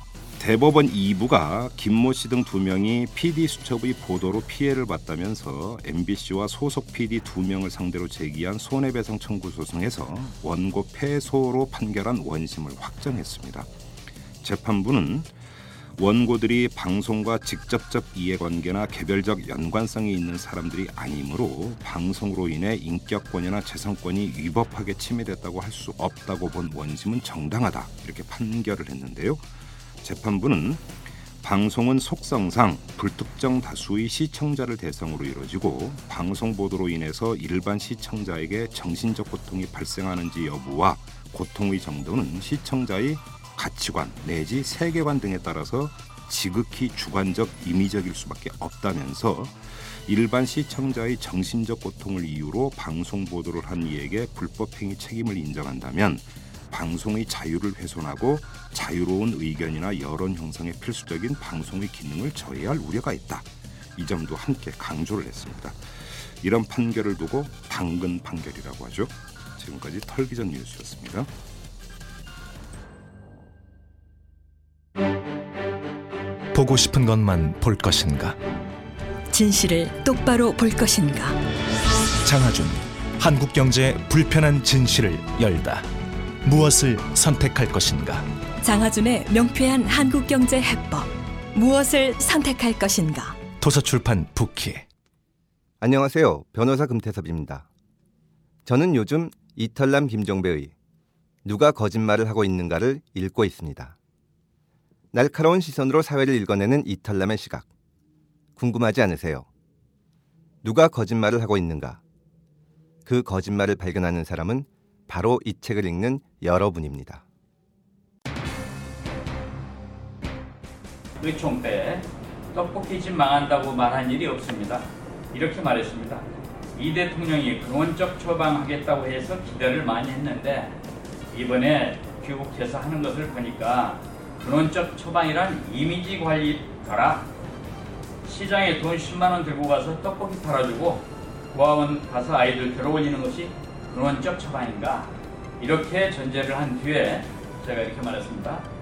대법원 2부가 김모 씨 등 두 명이 PD 수첩의 보도로 피해를 봤다면서 MBC와 소속 PD 두 명을 상대로 제기한 손해배상 청구 소송에서 원고 패소로 판결한 원심을 확정했습니다. 재판부는 원고들이 방송과 직접적 이해관계나 개별적 연관성이 있는 사람들이 아니므로 방송으로 인해 인격권이나 재산권이 위법하게 침해됐다고 할 수 없다고 본 원심은 정당하다 이렇게 판결을 했는데요. 재판부는 방송은 속성상 불특정 다수의 시청자를 대상으로 이루어지고 방송 보도로 인해서 일반 시청자에게 정신적 고통이 발생하는지 여부와 고통의 정도는 시청자의 가치관 내지 세계관 등에 따라서 지극히 주관적 임의적일 수밖에 없다면서 일반 시청자의 정신적 고통을 이유로 방송 보도를 한 이에게 불법 행위 책임을 인정한다면 방송의 자유를 훼손하고 자유로운 의견이나 여론 형성에 필수적인 방송의 기능을 저해할 우려가 있다. 이 점도 함께 강조를 했습니다. 이런 판결을 두고 당근 판결이라고 하죠. 지금까지 털기전 뉴스였습니다. 보고 싶은 것만 볼 것인가? 진실을 똑바로 볼 것인가? 장하준 한국 경제의 불편한 진실을 열다. 무엇을 선택할 것인가? 장하준의 명쾌한 한국 경제 해법. 무엇을 선택할 것인가? 도서출판 부키. 안녕하세요. 변호사 금태섭입니다. 저는 요즘 이털남 김종배의 누가 거짓말을 하고 있는가를 읽고 있습니다. 날카로운 시선으로 사회를 읽어내는 이탈남의 시각. 궁금하지 않으세요? 누가 거짓말을 하고 있는가? 그 거짓말을 발견하는 사람은 바로 이 책을 읽는 여러분입니다. 의총 때 떡볶이집 망한다고 말한 일이 없습니다. 이렇게 말했습니다. 이 대통령이 근원적 처방하겠다고 해서 기대를 많이 했는데 이번에 귀국해서 하는 것을 보니까 근원적 처방이란 이미지 관리가라 시장에 돈 10만 원 들고 가서 떡볶이 팔아주고 고아원 가서 아이들 들어올리는 것이 근원적 처방인가 이렇게 전제를 한 뒤에 제가 이렇게 말했습니다.